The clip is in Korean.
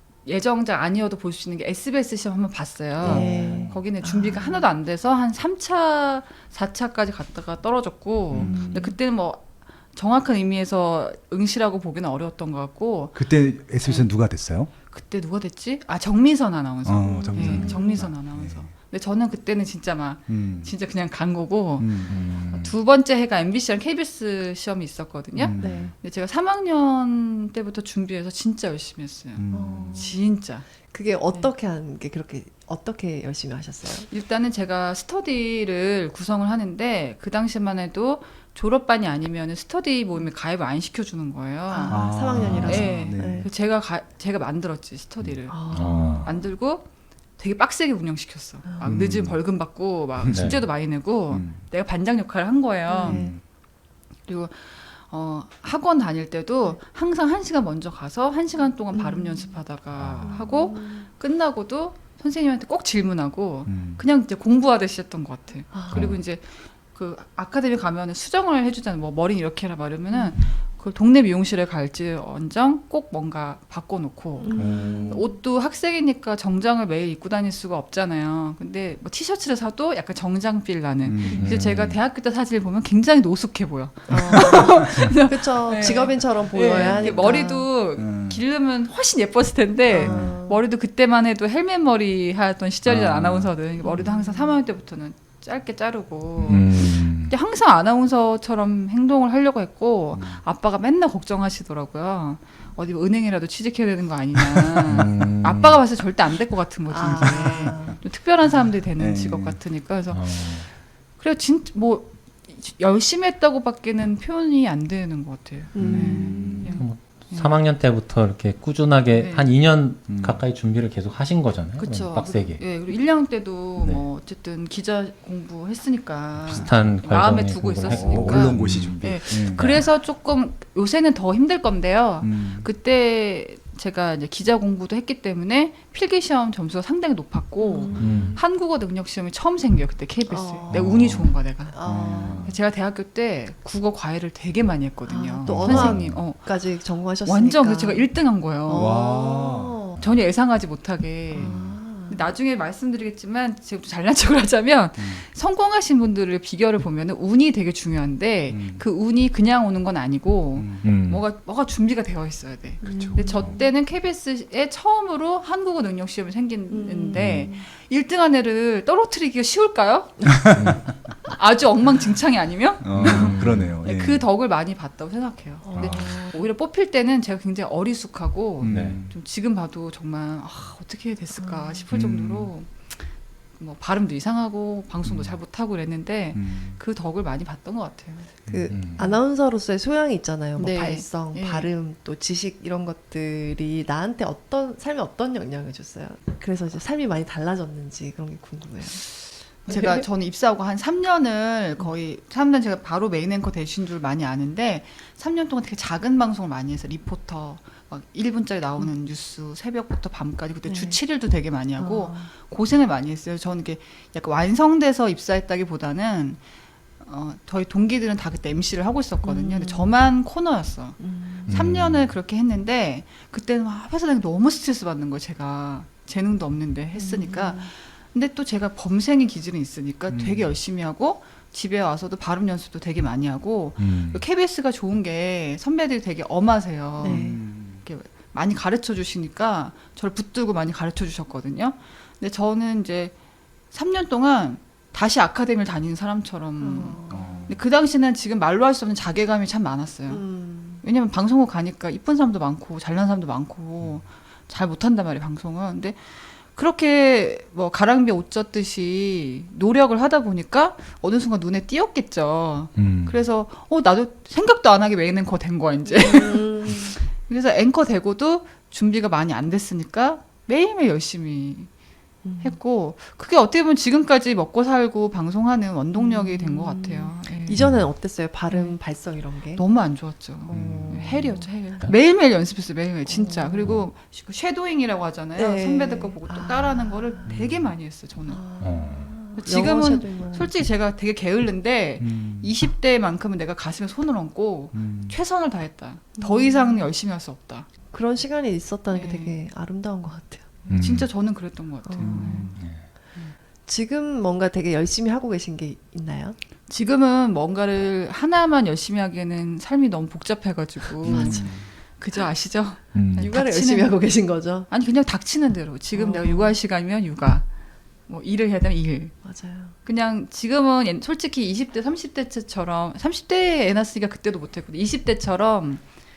예정자 아니어도 볼 수 있는 게 SBS 시험 한번 봤어요. 예. 거기는 준비가 하나도 안 돼서 한 3차, 4차까지 갔다가 떨어졌고 음. 근데 그때는 뭐 정확한 의미에서 응시라고 보기는 어려웠던 것 같고 그때 SBS는 누가 됐어요? 그때 누가 됐지? 아 정미선 아나운서. 어, 정미선. 예, 정미선 아나운서. 네. 근데 저는 그때는 진짜 막 음. 진짜 그냥 간 거고 음. 음. 두 번째 해가 MBC랑 KBS 시험이 있었거든요. 음. 네. 근데 제가 3학년 때부터 준비해서 진짜 열심히 했어요. 음. 진짜. 그게 어떻게 하는 게 그렇게 어떻게 열심히 하셨어요? 일단은 제가 스터디를 구성을 하는데 그 당시만 해도 졸업반이 아니면 스터디 모임에 가입을 안 시켜주는 거예요. 아, 아. 3학년이라서. 네. 네. 그래서 제가 가, 제가 만들었지 스터디를 아. 어. 만들고 되게 빡세게 운영시켰어. 막 음. 늦은 벌금 받고 막 네. 숙제도 많이 내고 음. 내가 반장 역할을 한 거예요. 네. 음. 그리고 어, 학원 다닐 때도 항상 한 시간 먼저 가서 한 시간 동안 발음 음. 연습하다가 아. 하고 끝나고도 선생님한테 꼭 질문하고 음. 그냥 이제 공부하듯이 했던 것 같아. 아. 그리고 이제 그 아카데미 가면 수정을 해주잖아요. 뭐 머리 이렇게 해라 말하면은 그 동네 미용실에 갈지 언정 꼭 뭔가 바꿔놓고 음. 오. 옷도 학생이니까 정장을 매일 입고 다닐 수가 없잖아요. 근데 뭐 티셔츠를 사도 약간 정장 필 나는. 음. 이제 음. 제가 대학교 때 사진을 보면 굉장히 노숙해 보여. 어. 그쵸. 네. 직업인처럼 보여야 예, 하니까. 머리도 음. 기르면 훨씬 예뻤을 텐데 아. 머리도 그때만 해도 헬멧 머리 하던 시절이잖아 아. 아나운서들 머리도 항상 3학년 때부터는 짧게 자르고 음. 근데 항상 아나운서처럼 행동을 하려고 했고 음. 아빠가 맨날 걱정하시더라고요 어디 뭐 은행이라도 취직해야 되는 거 아니냐 음. 아빠가 봤을 때 절대 안 될 것 같은 거지 아. 이제 좀 특별한 사람들이 되는 네. 직업 같으니까 그래서 어. 그래 진짜 뭐 열심히 했다고밖에는 표현이 안 되는 것 같아요 음. 네. 그냥 3학년 때부터 이렇게 꾸준하게 네. 한 2년 음. 가까이 준비를 계속 하신 거잖아요. 그쵸. 빡세게. 예, 그리고 1학년 때도 네. 뭐 어쨌든 기자 공부했으니까 비슷한 마음에 과정에 두고 공부를 있었으니까. 언론고시 준비. 네. 음. 그래서 조금 요새는 더 힘들 건데요. 음. 그때 제가 이제 기자 공부도 했기 때문에 필기 시험 점수가 상당히 높았고 음. 한국어 능력 시험이 처음 생겨요 그때 KBS. 어. 내가 운이 좋은 거야 내가. 아. 제가 대학교 때 국어 과외를 되게 많이 했거든요. 아, 또 선생님, 어, 까지 전공하셨으니까. 완전 그 제가 1등한 거예요. 어. 와. 전혀 예상하지 못하게. 아. 나중에 말씀드리겠지만 좀 잘난 척을 하자면 성공하신 분들의 비결을 보면 운이 되게 중요한데 음. 그 운이 그냥 오는 건 아니고 음. 음. 뭐가 뭐가 준비가 되어 있어야 돼. 그렇죠. 근데 저 때는 KBS에 처음으로 한국어 능력 시험이 생기는데 음. 1등 한 애를 떨어뜨리기가 쉬울까요? 아주 엉망진창이 아니면 어, 그러네요. 예. 그 덕을 많이 봤다고 생각해요. 근데 어. 오히려 뽑힐 때는 제가 굉장히 어리숙하고 음. 네. 좀 지금 봐도 정말 아, 어떻게 됐을까 싶을 음. 정도로 뭐 발음도 이상하고 방송도 잘 못하고 그랬는데 음. 그 덕을 많이 봤던 것 같아요. 그 음. 아나운서로서의 소양이 있잖아요. 뭐 네. 발성, 예. 발음, 또 지식 이런 것들이 나한테 어떤 삶에 어떤 영향을 줬어요. 그래서 이제 삶이 많이 달라졌는지 그런 게 궁금해요. 제가 저는 입사하고 한 3년을 거의 3년 제가 바로 메인 앵커 되신 줄 많이 아는데 3년 동안 되게 작은 방송을 많이 해서 리포터 막 1분짜리 나오는 뉴스 새벽부터 밤까지 그때 주 네. 7일도 되게 많이 하고 어. 고생을 많이 했어요. 저는 이게 약간 완성돼서 입사했다기보다는 어, 저희 동기들은 다 그때 MC를 하고 있었거든요. 근데 음. 저만 코너였어. 음. 음. 3년을 그렇게 했는데 그때는 막 회사 다니면 너무 스트레스 받는 거예요. 제가 재능도 없는데 했으니까. 음. 근데 또 제가 범생의 기질은 있으니까 음. 되게 열심히 하고 집에 와서도 발음 연습도 되게 많이 하고 음. KBS가 좋은 게 선배들이 되게 엄하세요. 네. 음. 많이 가르쳐 주시니까 저를 붙들고 많이 가르쳐 주셨거든요. 근데 저는 이제 3년 동안 다시 아카데미를 다니는 사람처럼 어. 근데 그 당시는 지금 말로 할 수 없는 자괴감이 참 많았어요. 음. 왜냐면 방송국 가니까 이쁜 사람도 많고 잘난 사람도 많고 잘 못한단 말이에요 방송은. 근데 그렇게 뭐 가랑비에 옷 젖듯이 노력을 하다 보니까 어느 순간 눈에 띄었겠죠. 음. 그래서 어 나도 생각도 안 하게 메인 앵커 된 거야 이제. 음. 그래서 앵커 되고도 준비가 많이 안 됐으니까 매일매일 열심히 음. 했고 그게 어떻게 보면 지금까지 먹고 살고 방송하는 원동력이 된것 음. 같아요. 예. 이전에는 어땠어요? 발음, 발성 이런 게? 너무 안 좋았죠. 어. 헬이었죠, 헬. 매일매일 연습했어요, 매일매일. 진짜. 어. 그리고 그 쉐도잉이라고 하잖아요. 네. 선배들 거 보고 또 아. 따라하는 거를 되게 많이 했어요, 저는. 아. 어. 지금은 솔직히 제가 되게 게을른데 음. 20대만큼은 내가 가슴에 손을 얹고 음. 최선을 다했다. 더 이상 열심히 할 수 없다. 그런 시간이 있었다는 게 네. 되게 아름다운 것 같아요. 음. 진짜 저는 그랬던 것 같아요. 어. 네. 지금 뭔가 되게 열심히 하고 계신 게 있나요? 지금은 뭔가를 하나만 열심히 하기에는 삶이 너무 복잡해가지고 맞아. 그죠 아시죠? 음. 육아를 닥치는- 열심히 하고 계신 거죠? 아니 그냥 닥치는 대로 지금 어. 내가 육아 시간이면 육아 뭐 일을 해야 되면 일 맞아요. 그냥 지금은 옛- 솔직히 20대 30대처럼 30대에 애 낳았으니까 그때도 못했고 20대처럼